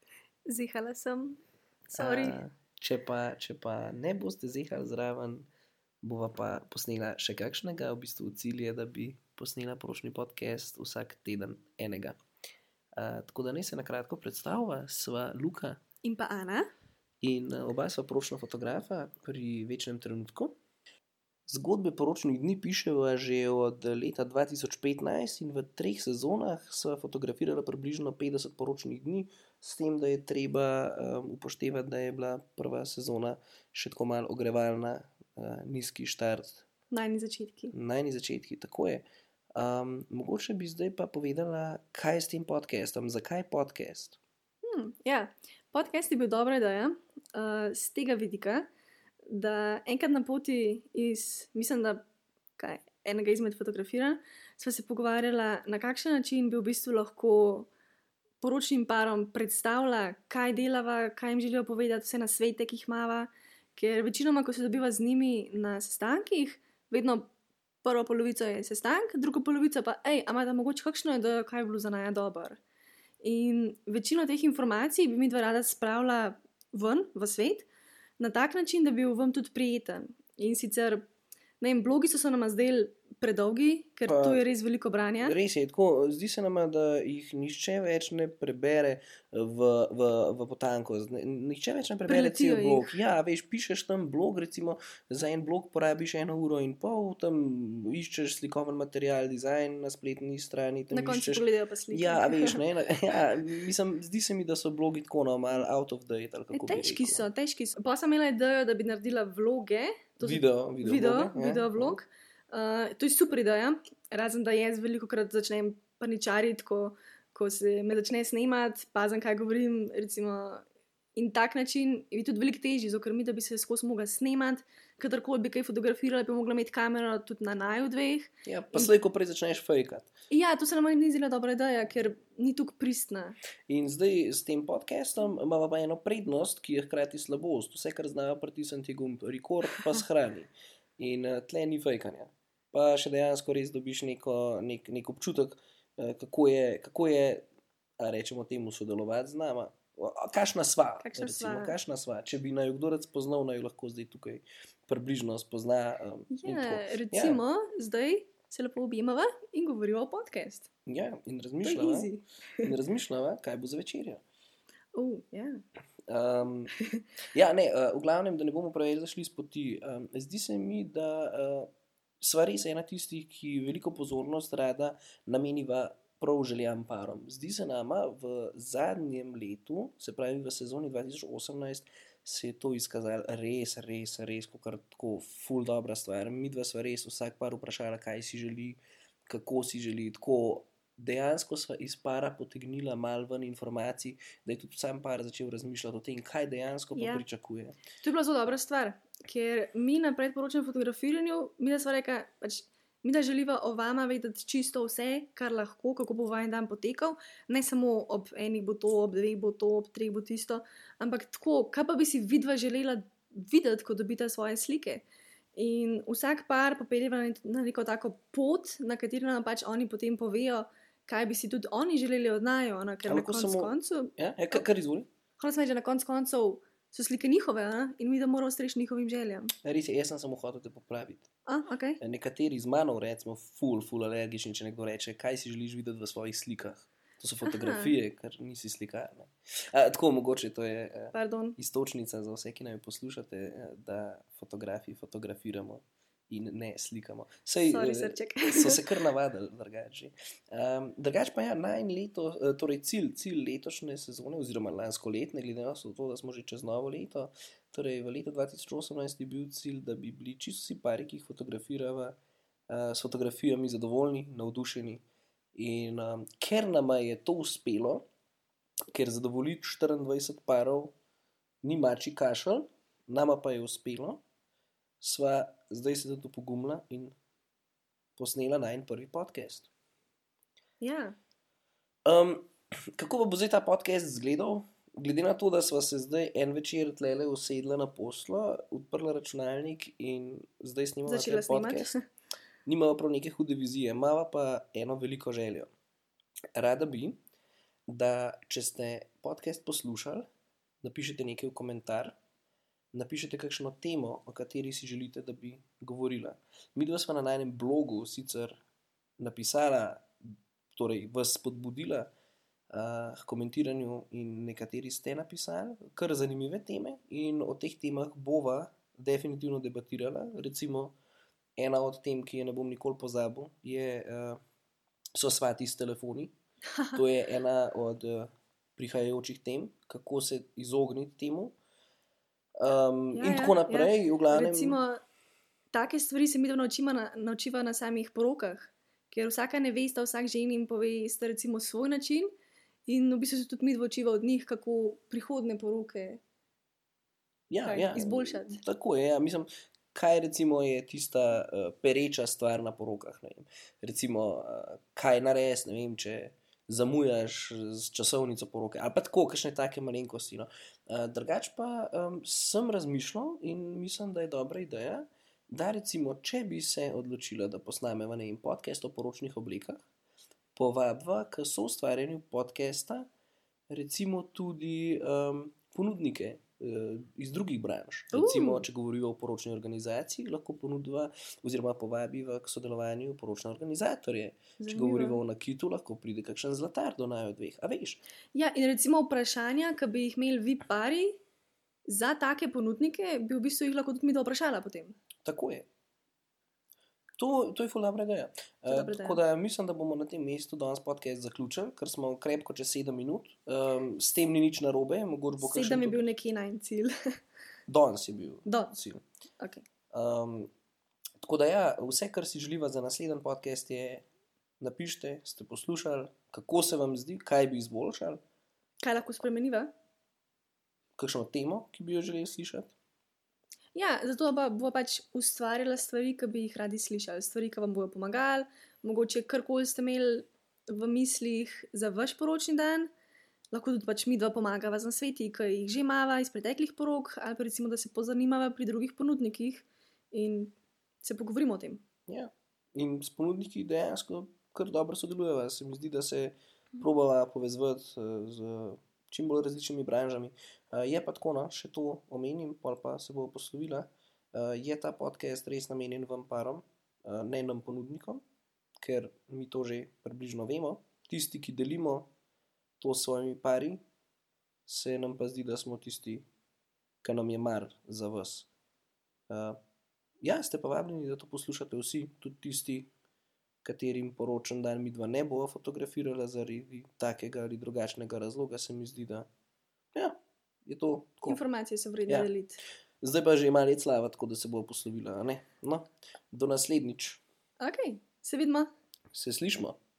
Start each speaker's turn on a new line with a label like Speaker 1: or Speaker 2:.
Speaker 1: Zihala sem, sorry.
Speaker 2: A, če, pa, če pa ne boste zihali zraven, bova pa posnela še kakšnega. V bistvu cilj je, da bi posnela poročni podcast vsak teden enega. A, tako da naj se na kratko predstavlja, sva Luka
Speaker 1: In pa Ana.
Speaker 2: In eh, oba sva poročna fotografa pri večnem trenutku. Zgodbe poročnih dni piševa že od leta 2015 in v treh sezonah sva fotografirala približno 50 poročnih dni, s tem, da je treba um, upoštevati, da je bila prva sezona še tako malo ogrevalna, uh, nizki štart,
Speaker 1: Najni začetki.
Speaker 2: najni začetki, tako je. Um, mogoče bi zdaj pa povedala, kaj je s tem podcastom, zakaj podcast.
Speaker 1: Hmm, ja, podcast je bil dobra ideja uh, z tega vidika, da enkrat na poti iz, mislim, da kaj, enega izmed fotografiranj, sva se pogovarjala, na kakšen način bi v bistvu lahko poročnim parom predstavila, kaj delava, kaj jim želijo povedati, vse na svete, ki jih imava. Ker večinoma, ko se dobiva z njimi na sestankih, vedno prvo polovico je sestank, drugo polovico pa, hej, a imate mogoče kakšno idejo, kaj bi bilo za naj dobro. In večino teh informacij bi mi dva rada spravila ven, v svet, na tak način, da bi bil vam tudi prijeten. In sicer, ne vem, blogi so se nam zdeli predolgi, ker
Speaker 2: Pa-
Speaker 1: to je res veliko branja.
Speaker 2: Res je, tako, zdi se nam, da jih nihče več ne prebere v, v, v potanko. Nihče več ne prebere
Speaker 1: Preletijo
Speaker 2: cel
Speaker 1: jih.
Speaker 2: blog. Ja, veš, pišeš tam blog, recimo za en blog porabiš eno uro in pol, tam iščeš slikoven material, dizajn na spletni strani.
Speaker 1: Na koncu
Speaker 2: iščeš-
Speaker 1: pogledajo pa slike.
Speaker 2: Ja, veš, ne, na- ja, mislim, zdi se mi, da so blogi tako no, malo out of date.
Speaker 1: E, težki so, težki so. Pa sem imela idejo, da bi naredila vloge. To so-
Speaker 2: Video, video,
Speaker 1: video,
Speaker 2: vloge, ja.
Speaker 1: video vlog. Uh, to je super ideja, razen da jaz veliko krat začnem paničariti, ko, ko se me začne snemati, pazem, kaj govorim. Recimo, in tak način je tudi veliko težji, zato ker mi, da bi se skozi mogla snemati, kadarkoli bi kaj fotografirala, bi mogla imeti kamero tudi na naju dveh.
Speaker 2: Ja, pa slej, ko prej začneš fejkat.
Speaker 1: Ja, to se nam ni zdela dobra ideja, ker ni tukaj pristna.
Speaker 2: In zdaj s tem podcastom imamo pa eno prednost, ki je hkrati slabost. Vse, kar znajo pritisniti gumb, rekord pa shrani. In uh, tle ni fejkanja. Pa še dejansko res dobiš neko, nek, nek občutek, uh, kako je, kako je rečemo temu, sodelovati z nama. Kakšna sva,
Speaker 1: Kakšna
Speaker 2: recimo,
Speaker 1: sva.
Speaker 2: kakšna sva. Če bi naj kdo rad spoznal, naj jo lahko zdaj tukaj približno spozna. Um,
Speaker 1: Ja,
Speaker 2: tako.
Speaker 1: recimo, zdaj se lepo objemava in govoriva o podkastu.
Speaker 2: ja, in razmišljava, in razmišljava, kaj bo za večerjo.
Speaker 1: Uh, ja.
Speaker 2: Um, ja, ne, uh, v glavnem, da ne bomo preveč zašli s poti. Um, zdi se mi, da uh, sva res ena tistih, ki veliko pozornost rada nameniva prav željam parom. Zdi se nama v zadnjem letu, se pravi v sezoni 2018, se je to izkazalo res, res, res, kot tako ful dobra stvar. Mi dva sva res vsak par vprašala, kaj si želi, kako si želi. Tako dejansko sva iz para potegnila malo ven informacij, da je tudi sam par začel razmišljati o tem, kaj dejansko
Speaker 1: Ja.
Speaker 2: pričakuje.
Speaker 1: To je bila zelo dobra stvar, ker mi na predporočnem fotografiranju, mi da smo rekli, pač, mi da želiva o vama vedeti čisto vse, kar lahko, kako bo vajen dan potekal. Ne samo ob enih bo to, ob dveh bo to, ob treh bo tisto, ampak tako, kaj pa bi si vidva želela videti, ko dobite svoje slike. In vsak par popeljeva na, neko tako pot, na katero nam pač oni potem povejo, kaj bi si tudi oni želeli od najo, ker
Speaker 2: A
Speaker 1: na koncu
Speaker 2: samo-
Speaker 1: koncev.
Speaker 2: Ja, ja kar, kar izvoli.
Speaker 1: Sem reči, na koncu koncev so slike njihove a? in mi da moramo streči njihovim željam.
Speaker 2: Res je, jaz sem samo hotel te popraviti.
Speaker 1: A, okay.
Speaker 2: Nekateri z mano, recimo, ful, ful alergični, če nekdo reče, kaj si želiš videti v svojih slikah. To so fotografije, ker nisi slikar. A, tako, mogoče to je eh,
Speaker 1: Pardon.
Speaker 2: istočnica za vse, ki naj poslušate, eh, da fotografi fotografiramo in ne slikamo. Sej,
Speaker 1: Sorry,
Speaker 2: eh, so se kar navadili, drugače. Um, drugač pa je ja, najn leto, eh, torej cilj, cilj letošnje sezone, oziroma lansko letne, glede na to, da smo že čez novo leto. Torej, v letu 2018 je bil cilj, da bi bili čisto vsi pari, ki jih fotografiramo, uh, s fotografijami zadovoljni, navdušeni. In um, ker nam je to uspelo, ker zadovoljiti 24 parov ni mači kašelj, nama pa je uspelo, sva zdaj se tudi pogumila in posnela najn prvi podcast.
Speaker 1: Ja,
Speaker 2: Um, kako bo zdaj ta podcast izgledal? glede na to, da smo se zdaj en večer tlele usedli na poslo, odprli računalnik in zdaj snimamo
Speaker 1: Začela
Speaker 2: ta podcast, nimamo prav neke hude vizije, imamo pa eno veliko željo. Rada bi, da če ste podcast poslušali, napišete nekaj v komentar, napišete kakšno temo, o kateri si želite, da bi govorila. Mi dva smo na najnem blogu sicer napisala, torej vas spodbudila uh, k komentiranju, in nekateri ste napisali kar zanimive teme, in o teh temah bova definitivno debatirala. Recimo, ena od tem, ki je ne bom nikoli pozabil, je, uh, so svati s telefoni. To je ena od uh, prihajajočih tem, kako se izogniti temu. Um,
Speaker 1: Ja,
Speaker 2: in
Speaker 1: ja,
Speaker 2: tako naprej, ja. v glavnem.
Speaker 1: Recimo, take stvari se mi dobro naučiva na, naučiva na samih porokah, ker vsaka nevesta, vsak ženin pove sta recimo svoj način in v bistvu se tudi mi dvočiva od njih, kako prihodne poroke.
Speaker 2: ja,
Speaker 1: kaj,
Speaker 2: ja,
Speaker 1: izboljšati.
Speaker 2: Tako je. Ja. Mislim, kaj recimo je tista uh, pereča stvar na porokah? ne. Recimo, uh, kaj narediti, ne če zamujaš z časovnico poroke ali pa tako, kakšne take malenkosti. No. Uh, drugač pa um, sem razmišljal in mislim, da je dobra ideja. Da, recimo, če bi se odločila, da posnamemo ne vem, podcast o poročnih oblikah, povabva k soustvarjanju podcasta, recimo tudi um, ponudnike iz drugih branž. Recimo,
Speaker 1: Uh.
Speaker 2: če govorijo o poročni organizaciji, lahko ponudva oziroma povabiva k sodelovanju poročne organizatorje. Če
Speaker 1: Zanimivo.
Speaker 2: govorimo o nakitu, lahko pride kakšen zlatar do naju dveh. A veš?
Speaker 1: Ja, in recimo vprašanja, ki bi jih imeli vi pari za take ponudnike, bi v bistvu jih lahko tudi mi da vprašala potem.
Speaker 2: Tako je. To, to je ful
Speaker 1: je
Speaker 2: Uh,
Speaker 1: dobra
Speaker 2: tako da mislim, da bomo na tem mestu danes podcast zaključili, ker smo krepko čez 7 minut. Um, s tem ni nič narobe,
Speaker 1: Sedem je bil neki naj cilj.
Speaker 2: Danes je bil
Speaker 1: Danes.
Speaker 2: cilj.
Speaker 1: Okay.
Speaker 2: Um, tako da, ja, vse, kar si želiva za naslednji podcast, je, napišite, ste poslušali, kako se vam zdi, kaj bi izboljšali,
Speaker 1: Kaj lahko spremeniva?
Speaker 2: kakšno temo, ki bi jo želeli slišati.
Speaker 1: Ja, zato pa bo pač ustvarjala stvari, ki bi jih radi slišali, stvari, ki vam bodo pomagali, mogoče karkoli ste imeli v mislih za vaš poročni dan. Lahko tudi pač mi dva pomagava z nasveti, ki jih že imamo iz preteklih porok, ali pa recimo, da se pozanimava pri drugih ponudnikih in se pogovorimo o tem.
Speaker 2: Ja. In s ponudniki dejansko kar dobro sodelujeva. Se mi zdi, da se probava povezati eh, z čim bolj različnimi branžami. Eh, Je pa tako, no, še to omenim, pol pa se bo poslovila. Eh, Je ta podcast res namenjen vam parom, eh, ne nam ponudnikom, ker mi to že približno vemo. Tisti, ki delimo to s svojimi pari, se nam pa zdi, da smo tisti, ki nam je mar za vas. Ja, ste pa vabljeni, da to poslušate vsi, tudi tisti, katerim poročen dan mi dva ne bo fotografirala zaradi takega ali drugačnega razloga, se mi zdi, da je to tako.
Speaker 1: Informacije so vredne
Speaker 2: Ja.
Speaker 1: deliti.
Speaker 2: Zdaj pa že ima let slava, tako da se bo poslovila. No, do naslednjič,
Speaker 1: Ok, se vidimo.
Speaker 2: se slišmo.